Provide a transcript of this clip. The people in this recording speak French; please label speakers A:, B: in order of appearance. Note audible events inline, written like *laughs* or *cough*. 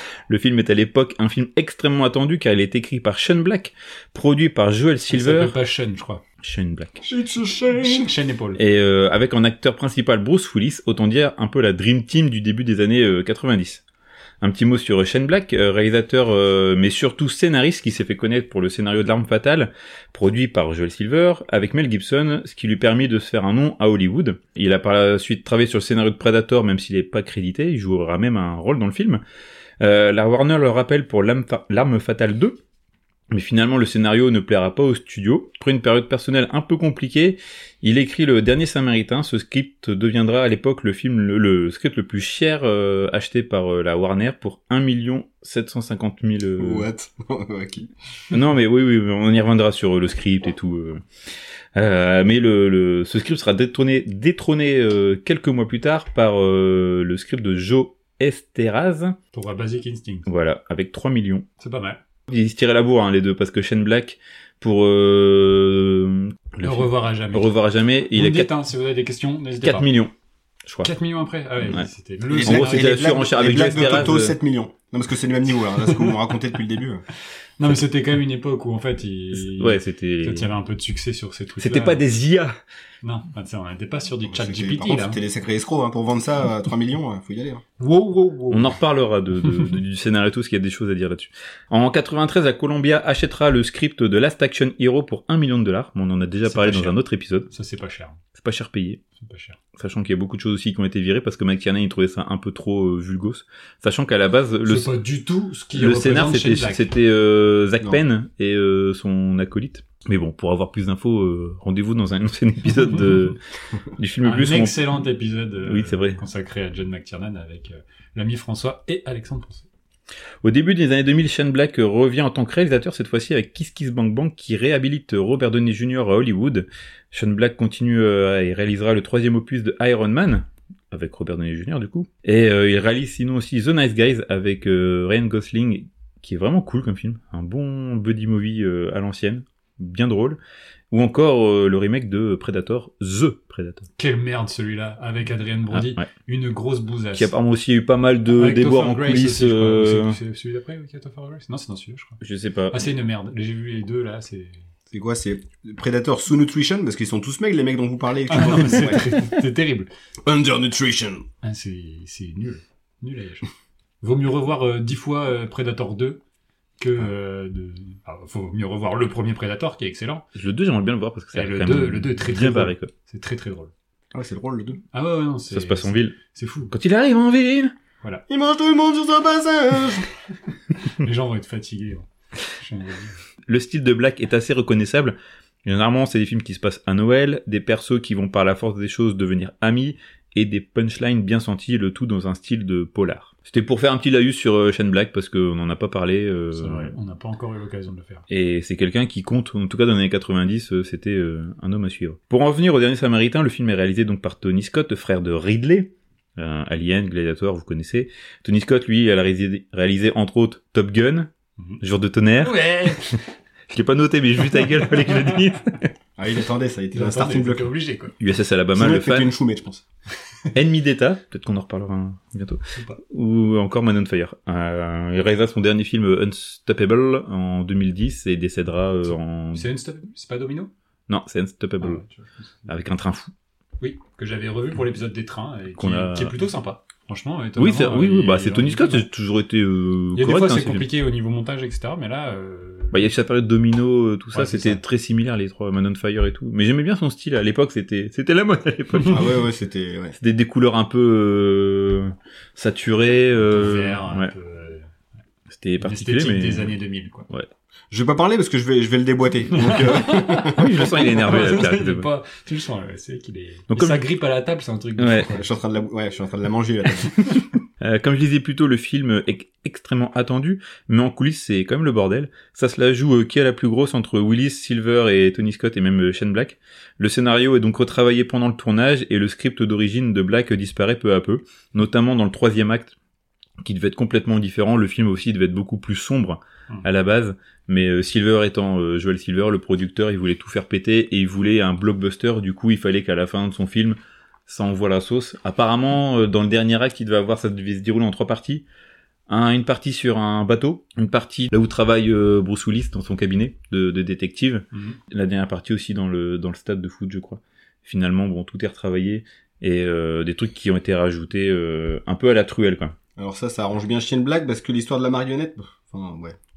A: Le film est à l'époque un film extrêmement attendu car il est écrit par Sean Black, produit par Joel
B: ça
A: Silver.
B: s'appelle pas Sean, je crois.
A: Sean Black.
B: Sean Sean et Paul.
A: Et euh, avec en acteur principal Bruce Willis, autant dire un peu la Dream Team du début des années euh, 90. Un petit mot sur Shane Black, euh, réalisateur euh, mais surtout scénariste qui s'est fait connaître pour le scénario de l'arme fatale, produit par Joel Silver, avec Mel Gibson, ce qui lui permit de se faire un nom à Hollywood. Il a par la suite travaillé sur le scénario de Predator, même s'il n'est pas crédité, il jouera même un rôle dans le film. Euh, la Warner le rappelle pour L'Arme Fa- L'Arme Fatale 2, mais finalement le scénario ne plaira pas au studio. Après une période personnelle un peu compliquée, il écrit Le Dernier Samaritain. Ce script deviendra à l'époque le film, le, le script le plus cher euh, acheté par euh, la Warner pour 1 750 000... euh,
C: What *laughs* Ok.
A: non, mais oui, oui, on y reviendra sur euh, le script et tout. euh. Euh, mais le, le- ce script sera détrôné, détrôné euh, quelques mois plus tard par euh, le script de Joe Esteraz.
B: Pour un Basic Instinct.
A: Voilà, avec 3 millions.
B: C'est pas mal.
A: Ils se tiraient la bourre, hein, les deux, parce que Shane Black, pour euh,
B: Le
A: film-
B: revoir à jamais.
A: le revoir à jamais,
B: Vous
A: il
B: me
A: est
B: dites,
A: 4,
B: hein, si vous avez des questions, n'hésitez pas.
A: millions, je crois.
B: 4 millions après Ah ouais,
A: Ouais.
B: c'était le
C: Et
A: En
C: les
A: gros,
C: blagues-
A: c'était
C: et les
A: la
C: blagues-
A: surenchère avec
C: les blagues de
A: Joe Esteraz,
C: Toto,
A: euh.
C: hein, 7 millions. Non, parce que c'est le même niveau, là. là, ce que vous me racontez depuis le début.
B: Non, mais c'était quand même une époque où, en fait, il,
A: Ouais, c'était.
B: peut-être il y avait un peu de succès sur ces trucs-là.
A: C'était pas des IA.
B: Non, enfin, tu sais, on n'était pas *laughs* sur du chat
C: C'était-
B: GPT,
C: par contre,
B: là.
C: C'était les sacrés escrocs, hein, pour vendre ça à 3 millions, euh, faut y aller. hein.
B: Wow, wow, wow.
A: On en reparlera
B: *laughs*
A: de, de- de- du scénario et tout, parce qu'il y a des choses à dire là-dessus. En 93, la Columbia achètera le script de Last Action Hero pour 1 million de dollars. Bon, on en a déjà
B: C'est
A: parlé
B: pas
A: dans
B: cher.
A: un autre épisode.
B: Ça, c'est pas cher.
A: C'est pas cher payé.
B: C'est pas cher.
A: Sachant qu'il y a beaucoup de choses aussi qui ont été virées parce que McTiernan, il trouvait ça un peu trop euh, vulgos. Sachant qu'à la base, le,
B: C'est pas du tout ce qui
A: le
B: représente
A: scénar,
B: Shane
A: c'était,
B: Black.
A: c'était euh, Zach
C: Non.
A: Penn et euh, son acolyte. Mais bon, pour avoir plus d'infos, euh, rendez-vous dans un ancien *laughs* épisode
B: *laughs*
A: de, du film
B: Un
A: Plus. où on-
B: excellent épisode euh,
A: Oui, c'est vrai.
B: consacré à John McTiernan avec euh, l'ami François et Alexandre Poncet.
A: Au début des années 2000, Shane Black euh, revient en tant que réalisateur, cette fois-ci avec Kiss Kiss Bang Bang, qui réhabilite Robert Downey Jr. à Hollywood. Shane Black continue euh, et réalisera le troisième opus de Iron Man, avec Robert Downey Jr. du coup. Et euh, il réalise sinon aussi The Nice Guys avec euh, Ryan Gosling, qui est vraiment cool comme film. Un bon buddy movie euh, à l'ancienne, bien drôle. Ou encore euh, le remake de Predator, The Predator.
B: Quelle merde celui-là, avec Adrien Brody,
A: Ah, ouais.
B: une grosse bousasse.
A: Qui a apparemment aussi eu pas mal de
B: Avec
A: déboires
B: Topher
A: en
B: Grace
A: coulisses.
B: aussi, je crois.
A: euh,
B: C'est c'est celui d'après, oui, qui a Topher Grace Non, c'est dans celui-là, je crois.
A: Je sais pas.
B: Ah, c'est une merde. J'ai vu les deux, là,
A: *laughs*
B: c'est...
C: C'est quoi, c'est Predator sous nutrition parce qu'ils sont tous mecs les mecs dont vous parlez.
B: Ah non, mais c'est
C: Ouais.
B: *laughs* c'est terrible.
C: *laughs* Under nutrition.
B: Ah, c'est c'est nul. Nul à chier. Vaut mieux revoir euh, dix fois euh, Predator 2 que... euh, de... ah, faut mieux revoir le premier Predator, qui est excellent.
A: Le 2, j'aimerais bien le voir parce que
B: Et
A: c'est
B: le
A: quand
B: deux-
A: même
B: le deux est très, très
A: bien barré. Quoi.
B: C'est très, très drôle.
C: Ah ouais, c'est drôle le 2.
B: Ah ouais, ouais, non, c'est...
A: Ça se passe en ville.
B: C'est fou.
A: Quand il arrive en ville
C: Il mange tout le monde sur son passage.
B: Les gens vont être fatigués.
A: *laughs*
B: hein. J'ai envie de dire.
A: Le style de Black est assez reconnaissable. Généralement, c'est des films qui se passent à Noël, des persos qui vont par la force des choses devenir amis, et des punchlines bien senties, le tout dans un style de polar. C'était pour faire un petit laïus sur euh, Shane Black parce qu'on n'en a pas parlé. euh,
B: C'est vrai, On n'a pas encore eu l'occasion de le faire.
A: Et c'est quelqu'un qui compte, en tout cas dans les années 90, euh, c'était euh, un homme à suivre. Pour en venir au dernier Samaritain, le film est réalisé donc par Tony Scott, le frère de Ridley, euh, Alien, Gladiator, vous connaissez. Tony Scott, lui, elle a réalisé, réalisé, entre autres Top Gun,
B: Mhm.
A: Jour de tonnerre.
B: Ouais
A: Je l'ai pas noté, mais j'ai vu
B: *laughs*
A: ta gueule, fallait que je le dise.
C: Ah, il attendait, ça a été
B: Il
C: un
B: a
C: starting block.
B: bloc obligé, quoi.
A: USS Alabama,
C: Sinon,
A: le
C: il fait
A: fan,
C: une choumette, je pense.
A: Ennemi d'État, peut-être qu'on en reparlera hein, bientôt,
B: Ou pas.
A: ou encore Man on Fire. Euh, il réalisa son dernier film euh, Unstoppable en 2010 et décédera euh, en...
B: C'est une stop- C'est pas Domino
A: Non, c'est
B: Ah,
A: Unstoppable,
B: tu vois, je pense.
A: avec un train fou.
B: Oui, que j'avais revu pour l'épisode des trains, et qui,
A: Qu'on a-
B: qui est plutôt sympa. Franchement, étonnamment,
A: Oui, c'est- oui,
B: euh,
A: oui,
B: il-
A: bah, c'est
B: il-
A: Tony Scott, c'est toujours été euh,
B: Il y a des
A: correct.
B: fois,
A: hein,
B: c'est
A: c'est-
B: compliqué au niveau montage, etc. Mais là, euh,
A: Bah, il y a eu sa période domino, euh, tout ça,
B: Ouais, c'est
A: c'était
B: ça.
A: très similaire, les trois, Man on Fire et tout. Mais j'aimais bien son style, à l'époque, c'était, c'était la mode à
B: *laughs*
A: l'époque.
C: Ah ouais, ouais, c'était, ouais.
A: c'était des couleurs un peu, euh, saturées, euh,
B: vert, un
A: ouais.
B: peu, euh,
A: C'était particulier,
B: l'esthétique
A: mais.
B: des années 2000, quoi.
C: Je vais pas parler parce que je vais, je vais le déboîter. Donc, euh,
A: *laughs*
C: *laughs*
A: Oui, je le sens, Ah, il
B: *laughs*
A: est énervé, là, Pierre.
B: Il est pas- Tu le sens, ouais, c'est qu'il est.
A: Donc,
B: Donc,
A: comme-
B: Ça grippe à la table, c'est un truc. de
A: Ouais.
B: fou, quoi.
C: je suis en train de la, ouais, je suis en train de la manger, là.
A: Euh, comme je disais plus tôt, le film est extrêmement attendu, mais en coulisses, c'est quand même le bordel. Ça se la joue euh, qui est la plus grosse entre Willis, Silver et Tony Scott et même euh, Shane Black. Le scénario est donc retravaillé pendant le tournage et le script d'origine de Black disparaît peu à peu, notamment dans le troisième acte qui devait être complètement différent. Le film aussi devait être beaucoup plus sombre
B: Hmm.
A: à la base, mais euh, Silver étant euh, Joel Silver, le producteur, il voulait tout faire péter et il voulait un blockbuster. Du coup, il fallait qu'à la fin de son film, ça envoie la sauce. Apparemment, euh, dans le dernier acte, il devait avoir ça devait se dérouler en trois parties. Un- une partie sur un bateau, une partie là où travaille euh, Bruce Willis dans son cabinet de, de détective,
B: Mhm.
A: la dernière partie aussi dans le dans le stade de foot, je crois. Finalement, bon, tout est retravaillé et euh, des trucs qui ont été rajoutés euh, un peu à la truelle, quoi.
C: Alors ça, ça arrange bien Shane Black parce que l'histoire de la marionnette, pff, enfin, ouais.